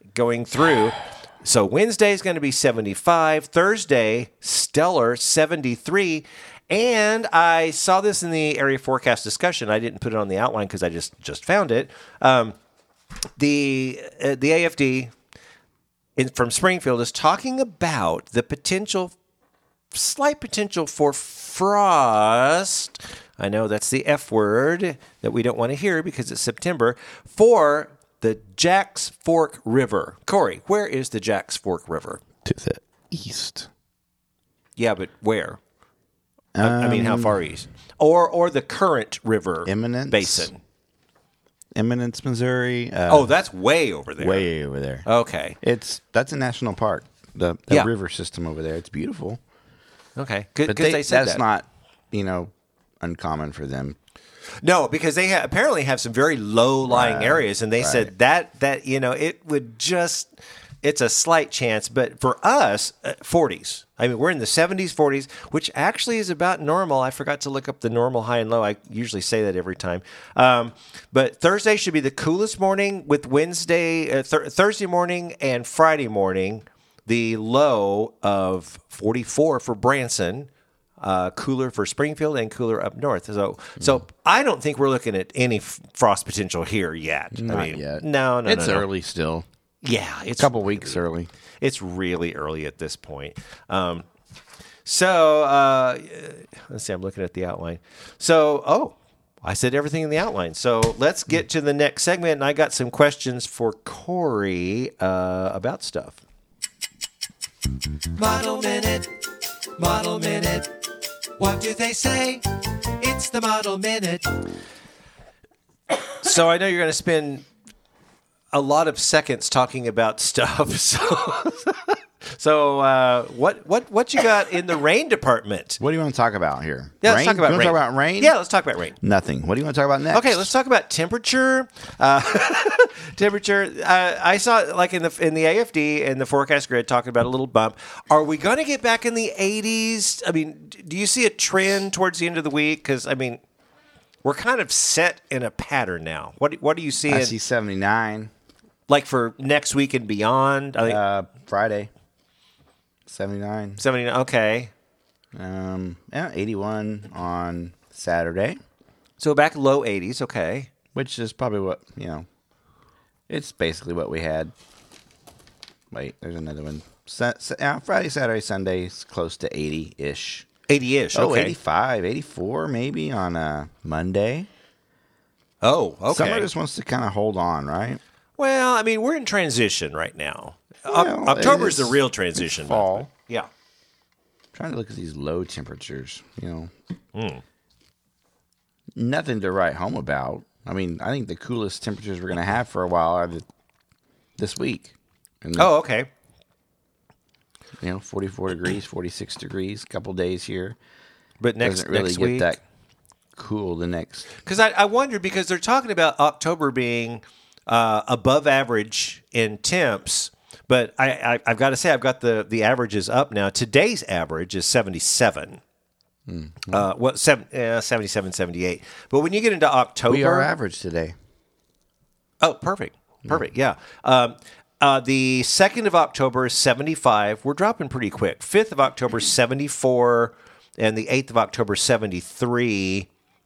going through. So Wednesday is going to be 75. Thursday, stellar 73. And I saw this in the area forecast discussion. I didn't put it on the outline because I just just found it. Um, the uh, the AFD in, from Springfield is talking about the potential slight potential for frost. I know that's the F word that we don't want to hear because it's September for the Jack's Fork River. Corey, where is the Jack's Fork River? To the east. Yeah, but where? I- I mean, how far east? Or or the current river Um, Eminence? Uh, basin? Eminence, Missouri. Uh, Oh, that's way over there. way over there. Okay. It's that's a national park. The, the Yeah. river system over there. It's beautiful. Okay. Because But they, they, said that's that. not, you know, uncommon for them. No, because they ha- apparently have some very low lying areas, and they said that that you know it would just it's a slight chance, but for us, uh, forties. I mean, we're in the seventies, forties, which actually is about normal. I forgot to look up the normal high and low. I usually say that every time, um, but Thursday should be the coolest morning, with Wednesday, uh, th- Thursday morning, and Friday morning the low of 44 for Branson, uh, cooler for Springfield, and cooler up north. So, Hmm. so I don't think we're looking at any f- frost potential here yet. I mean, yet. No, no, it's no, no. early still. Yeah, it's A couple weeks early. it's really early at this point. Um, so uh, let's see. I'm looking at the outline. So oh, I said everything in the outline. So let's get to the next segment, and I got some questions for Corey uh, about stuff. Model minute, model minute. What do they say? It's the model minute. so I know you're going to spend a lot of seconds talking about stuff. So, so uh, what what what you got in the rain department? What do you want to talk about here? Yeah, rain? let's talk about you rain. want to talk about rain? Yeah, let's talk about rain. Nothing. What do you want to talk about next? Okay, let's talk about temperature. Uh, temperature. Uh, I saw like in the in the AFD and the forecast grid talking about a little bump. Are we going to get back in the 80s? I mean, d- do you see a trend towards the end of the week? Because I mean, we're kind of set in a pattern now. What what are you seeing? I see 79 Like for next week and beyond? I think uh, Friday. 79. 79. Okay. Um, yeah, 81 on Saturday. So back low 80s, okay. which is probably what you know. It's basically what we had. Wait, there's another one. Sa- sa- yeah, Friday, Saturday, Sunday is close to eighty ish. 80 ish. Oh, okay. 85, 84 maybe on a Monday. Oh, okay. Summer just wants to kind of hold on, right? Well, I mean, we're in transition right now. Well, Oc October's the it's- real transition. month, fall. but- Yeah. trying to look at these low temperatures, you know. Hmm. Nothing to write home about. I mean, I think the coolest temperatures we're going to have for a while are the, this week. And, Oh, okay. You know, 44 degrees, 46 degrees, couple days here. But next Doesn't really next get week, that cool the next. because I, I wonder because they're talking about October being uh, above average in temps, but I, I I've got to say I've got the the averages up now. Today's average is seventy seven. Uh, what seven, eh, 77, 78. But when you get into October, Mm-hmm. We are average today. Oh, perfect. Perfect. Yeah. Um, uh, the 2nd of October is 75. We're dropping pretty quick. 5th of October, 74. And the 8th of October, 73.